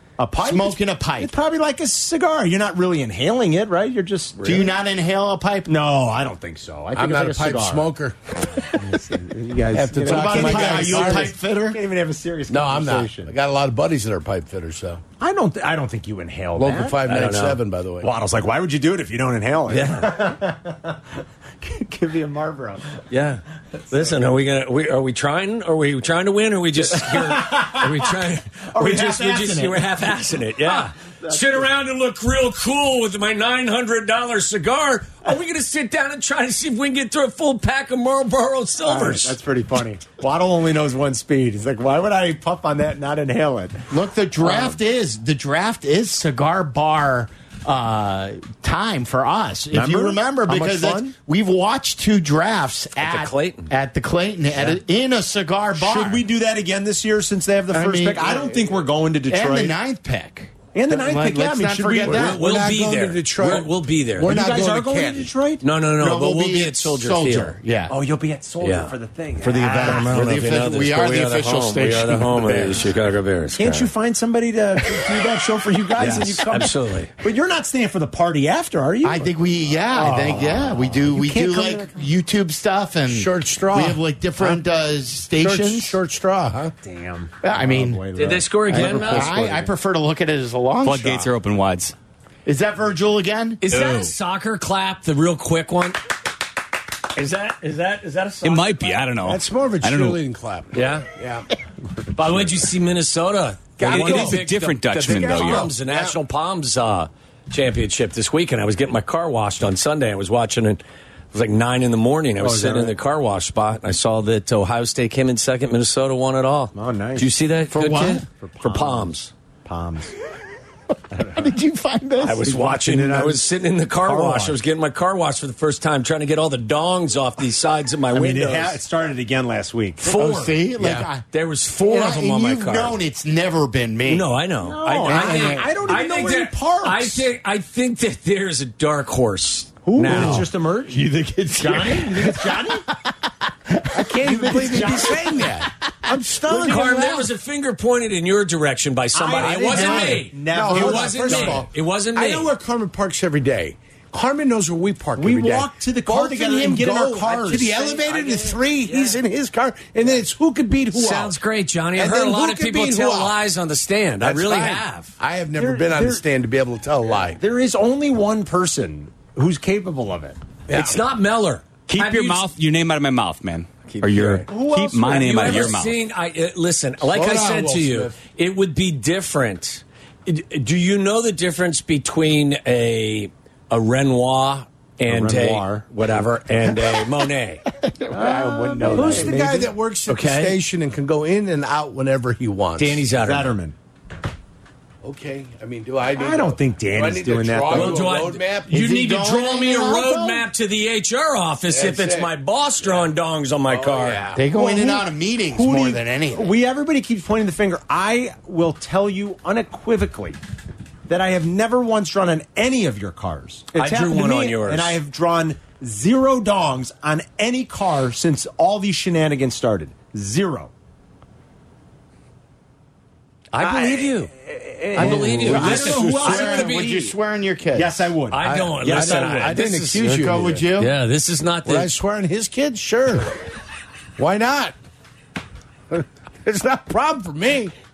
A pipe? Smoking a pipe. It's probably like a cigar. You're not really inhaling it, right? You're just. Do you not inhale a pipe? No, I don't think so. I think I'm it's not like a pipe cigar. smoker. You guys Have to you know, talk about to a my pipe- guy. Are you a pipe Artist. fitter? Can't even have a serious No, I'm not. conversation. I got a lot of buddies that are pipe fitters, though. I don't. Th- I don't think you inhale. Local that. five I nine don't seven, know. by the way. Waddle's like, why would you do it if you don't inhale it? Give me a Marlboro. Yeah. Listen, are we gonna? We, are we trying? Are we trying to win? Or are we just? Here, are we trying? Are we just? We half-assing just? it? We're half-assing it. Yeah. sit around and look real cool with my nine hundred dollar cigar. Are we gonna sit down and try to see if we can get through a full pack of Marlboro Silvers? That's pretty funny. Waddle only knows one speed. He's like, why would I puff on that and not inhale it? Um, Look, the draft is the draft is cigar bar uh, time for us. If you Remember? remember, How much because that's- fun? we've watched two drafts at, the Clayton. at the Clayton at a, in a cigar bar. Should we do that again this year since they have the I first mean, pick? I don't think we're going to Detroit. and the ninth pick? And the ninth Like, pick, yeah, let's I mean, not should we- forget that. We'll We're not be going there. to Detroit. We're- we'll be there. We're you not guys going are to going Canton. to Detroit? no, no, no, No, But we'll, we'll be, be at at Soldier, Soldier, Field. yeah. Oh, you'll be at Soldier Yeah. for the thing. Ah. For the event, I don't know We're if you know this, but we are the home. official We are the station of home of the the Bears. Chicago Bears. Can't you Carmen. find somebody to do that show for you guys? and you Yes, come absolutely. But you're not staying for the party after, are you? I think we, yeah, I think, yeah, we do. We can't do come like YouTube stuff and Short straw. We have like different uh, Short, stations. short straw, huh? Damn. I mean, Boy, Oh, Did they score again? Mel? I, I prefer to look at it as a long. Floodgates shot. are open wides. Is that Virgil again? Is that No. a soccer clap? The real quick one. Is that is that is that a? Soccer It might be, clap? I don't know. That's more of a I don't know. cheerleading clap. Yeah. Yeah. By the way, did you see Minnesota? Gotta They won go. the It's a big- different the- Dutchman, the big Oh, though, yo. Palms, the National Palms uh, Championship this week, and I was getting my car washed on Sunday. I was watching it. It was like nine in the morning. I was Oh, is that sitting in the right? car wash spot, and I saw that Ohio State came in second. Minnesota won it all. Oh, nice! Did you see that? For good what? kid? For, palms. Palms. How did you find this? I was watching. it. I was sitting in the car, car wash. wash. I was getting my car washed for the first time, trying to get all the dongs off the sides of my I mean, windows. it, ha- it started again last week. Four. Oh, see? Like, Yeah. I- there was four Yeah, of them and on my you've car. known it's never been me. No, I know. No, I, I- think- I don't even know think where he that- parks. I think I think that there's a dark horse. Who now. It's just emerged? You think it's Johnny? You think it's Johnny? I can't even believe you'd be saying that. I'm stunned. Carm, there was a finger pointed in your direction by somebody. I it didn't wasn't have me. it. No, hold it on. wasn't First me. of all, it wasn't me. I know where Carmen parks every day. Carmen knows where we park. We every day. walk to the car Both together of and them get in go our cars. to the Same- I elevator to get it. three. He's in his car, and then it's who could beat who. Sounds out. great, Johnny. I've And heard then a lot who of could people beat who tell out. lies on the stand. I That's really fine. have. I have never There- been on there- the stand to be able to tell a lie. There is only one person who's capable of it. It's not Meller. Keep Have your you- mouth, your name out of my mouth, man. or your Who keep else my would- name out have of you your ever mouth. Seen, I, uh, listen, like Slow I down, said Will to you, Smith. it would be different. It- Do you know the difference between a a Renoir and a, Renoir. whatever and a Monet? I wouldn't know. Who's the guy that works at Okay. the station and can go in and out whenever he wants? Danny Zetterman. Zetterman. Okay, I mean, do I? Need I don't think do I Danny's need to doing that. draw though. you a roadmap? You Is he need to going draw me in a and out, though? roadmap to the HR office if That's it's it. Oh, my boss drawing dongs on my car. They go in and who- out of meetings who do more you- than anything. We everybody keeps pointing the finger. I will tell you unequivocally that I have never once drawn on any of your cars. I drew happened to one me, on yours. and I have drawn zero dongs on any car since all these shenanigans started. Zero. I believe you. I believe you. Would you, Listen, who else it could swear, be? would you swear on your kids? Yes, I would. I don't. listen, I, I this didn't is- accuse you. Go, of would it. you? Yeah, this is not Would I the. swear on his kid? Sure. Why not? It's not a problem for me.